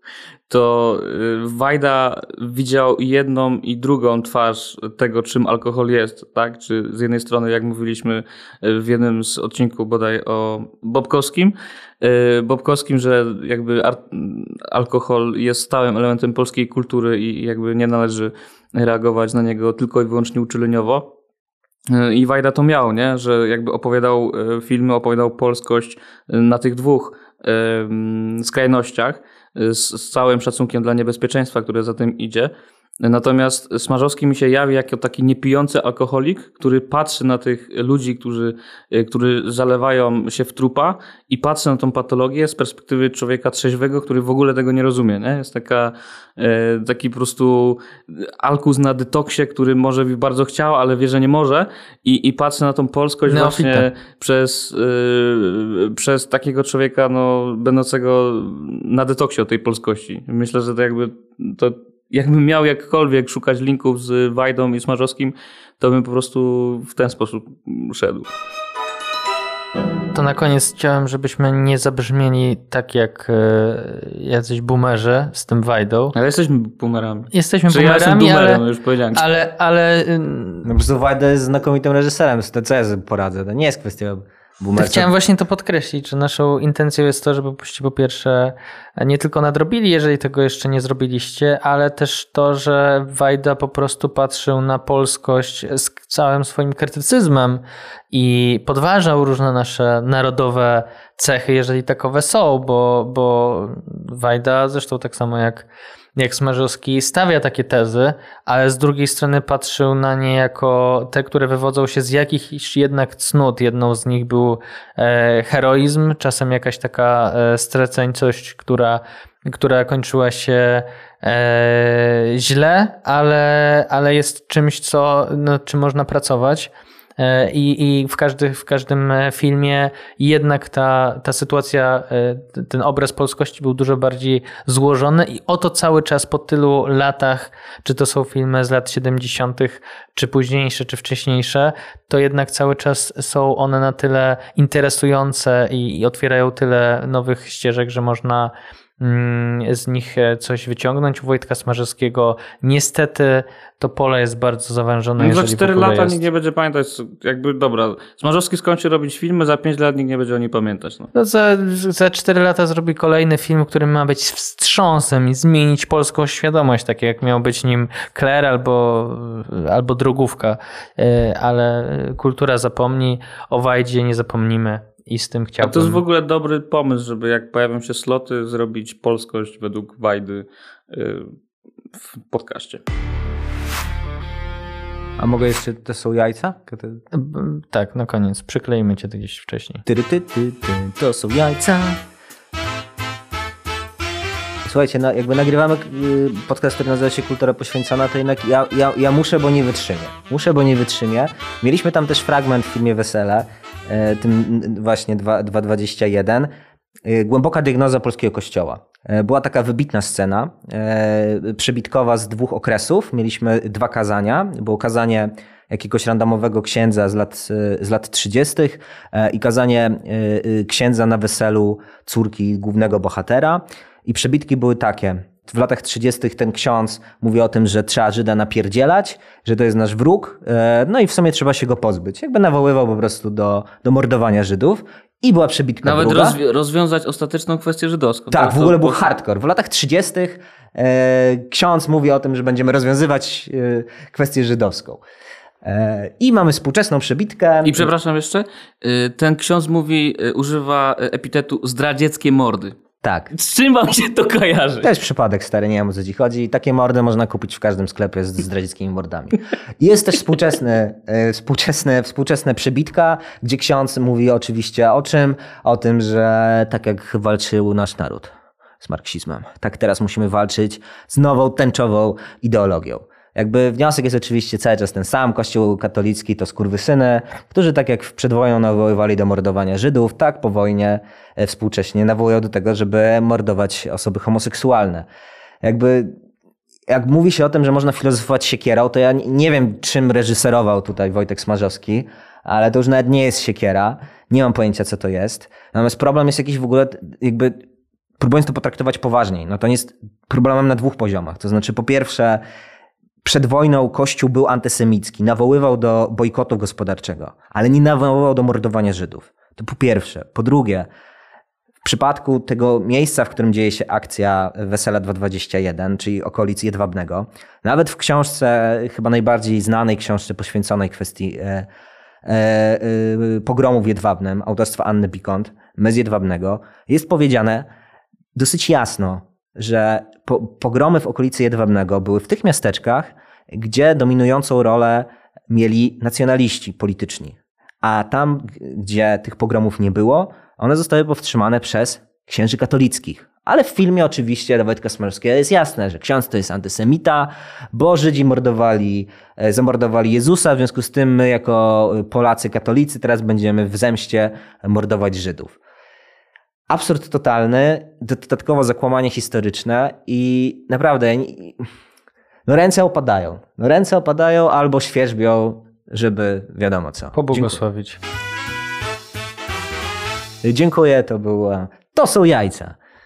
to y, Wajda widział jedną i drugą twarz tego, czym alkohol jest. Tak? Czy z jednej strony, jak mówiliśmy y, w jednym z odcinków bodaj o Bobkowskim, Bobkowskim, że jakby alkohol jest stałym elementem polskiej kultury i jakby nie należy reagować na niego tylko i wyłącznie uczuleniowo. I Wajda to miał, nie? że jakby opowiadał e, filmy, opowiadał polskość e, na tych dwóch skrajnościach z, z całym szacunkiem dla niebezpieczeństwa, które za tym idzie. Natomiast Smarzowski mi się jawi jako taki niepijący alkoholik, który patrzy na tych ludzi, którzy, e, którzy zalewają się w trupa i patrzy na tą patologię z perspektywy człowieka trzeźwego, który w ogóle tego nie rozumie. Nie? Jest taka, e, taki po prostu alkus na detoksie, który może by bardzo chciał, ale wie, że nie może i, i patrzy na tą polskość Neofita. właśnie przez, yy, przez takiego człowieka no, będącego na detoksie o tej polskości. Myślę, że to jakby to jakbym miał jakkolwiek szukać linków z Wajdą i Smarzowskim, to bym po prostu w ten sposób szedł. To na koniec chciałem, żebyśmy nie zabrzmieli tak jak e, jacyś boomerzy z tym Wajdą. Ale jesteśmy boomerami. Jesteśmy Czy boomerami, ja ale, już powiedziałem. ale, ale... No po prostu Wajda jest znakomitym reżyserem, to co ja poradzę, to nie jest kwestia Chciałem właśnie to podkreślić, że naszą intencją jest to, żebyście po pierwsze nie tylko nadrobili, jeżeli tego jeszcze nie zrobiliście, ale też to, że Wajda po prostu patrzył na polskość z całym swoim krytycyzmem i podważał różne nasze narodowe cechy, jeżeli takowe są, bo, bo Wajda zresztą tak samo jak jak Smarzowski stawia takie tezy, ale z drugiej strony patrzył na nie jako te, które wywodzą się z jakichś jednak cnót. Jedną z nich był e, heroizm, czasem jakaś taka e, straceńcość, która, która kończyła się e, źle, ale, ale jest czymś, co, nad czym można pracować. E, I, i w, każdy, w każdym e, filmie jednak ta, ta sytuacja, e, ten obraz polskości był dużo bardziej złożony i oto cały czas po tylu latach, czy to są filmy z lat 70., czy późniejsze, czy wcześniejsze, to jednak cały czas są one na tyle interesujące i, i otwierają tyle nowych ścieżek, że można z nich e, coś wyciągnąć. U Wojtka Smarzowskiego niestety to pole jest bardzo zawężone. No za 4 lata jest... nikt nie będzie pamiętać, jakby dobra, Smarzowski skończy robić filmy, za 5 lat nikt nie będzie o nim pamiętać. No. no za, za 4 lata zrobi kolejny film, który ma być wstrząsem i zmienić polską świadomość, takie jak miał być nim Claire albo, albo Drogówka, e, ale kultura zapomni, o Wajdzie nie zapomnimy i z tym chciałbym... A to jest w ogóle dobry pomysł, żeby jak pojawią się sloty, zrobić polskość według Wajdy y, w podcaście. A mogę jeszcze, to są jajca? Tak, na koniec. Przykleimy cię gdzieś wcześniej. Ty, ty, ty, ty, to są jajca. Słuchajcie, no, jakby nagrywamy y, podcast, który nazywa się Kultura Poświęcona, to jednak ja, ja, ja muszę, bo nie wytrzymię. Muszę, bo nie wytrzymię. Mieliśmy tam też fragment w filmie Wesele, tym n- właśnie 2 2.21. E, Głęboka diagnoza polskiego kościoła. E, Była taka wybitna scena, e, przebitkowa z dwóch okresów. Mieliśmy dwa kazania. Było kazanie jakiegoś randomowego księdza z lat, e, z lat 30. e, i kazanie e, e, księdza na weselu córki głównego bohatera. I przebitki były takie. W latach 30. ten ksiądz mówi o tym, że trzeba Żyda napierdzielać, że to jest nasz wróg, e, no i w sumie trzeba się go pozbyć. Jakby nawoływał po prostu do, do mordowania Żydów. I była przebitka Nawet druga. rozwi- rozwiązać ostateczną kwestię żydowską. Tak, w To- ogóle to- był hardcore. W latach 30. E, ksiądz mówi o tym, że będziemy rozwiązywać e, kwestię żydowską. E, I mamy współczesną przebitkę. I przepraszam jeszcze, ten ksiądz mówi, używa epitetu zdradzieckie mordy. Tak. Z czym wam się to kojarzy? To jest przypadek stary, nie wiem o co ci chodzi. Takie mordy można kupić w każdym sklepie z zdradzieckimi mordami. Jest też współczesny, e, współczesne, współczesne przebitka, gdzie ksiądz mówi oczywiście o czym? O tym, że tak jak walczył nasz naród z marksizmem, tak teraz musimy walczyć z nową tęczową ideologią. Jakby wniosek jest oczywiście cały czas ten sam. Kościół katolicki to skurwysyny, którzy tak jak przed wojną nawoływali do mordowania Żydów, tak po wojnie e, współcześnie nawołują do tego, żeby mordować osoby homoseksualne. Jakby jak mówi się o tym, że można filozofować siekierą, to ja nie- wiem, czym reżyserował tutaj Wojtek Smarzowski, ale to już nawet nie jest siekiera. Nie mam pojęcia, co to jest. Natomiast problem jest jakiś w ogóle, jakby próbując to potraktować poważniej, no to jest problemem na dwóch poziomach. To znaczy, po pierwsze, przed wojną Kościół był antysemicki, nawoływał do bojkotu gospodarczego, ale nie nawoływał do mordowania Żydów. To po pierwsze. Po drugie, w przypadku tego miejsca, w którym dzieje się akcja Wesela 221, czyli okolic Jedwabnego, nawet w książce, chyba najbardziej znanej książce poświęconej kwestii e, e, e, pogromu w Jedwabnem, autorstwa Anny Pikont, My z Jedwabnego, jest powiedziane dosyć jasno, że po, pogromy w okolicy Jedwabnego były w tych miasteczkach, gdzie dominującą rolę mieli nacjonaliści polityczni. A tam, gdzie tych pogromów nie było, one zostały powstrzymane przez księży katolickich. Ale w filmie oczywiście Wojtka Smarzowskiego jest jasne, że ksiądz to jest antysemita, bo Żydzi mordowali, e, zamordowali Jezusa, w związku z tym my jako e, Polacy katolicy teraz będziemy w zemście mordować Żydów. Absurd totalny, dodatkowo zakłamanie historyczne i naprawdę no ręce opadają. No ręce opadają albo świerzbią, żeby wiadomo co. Pobłogosławić. Dziękuję, Dziękuję to było... To są jajca.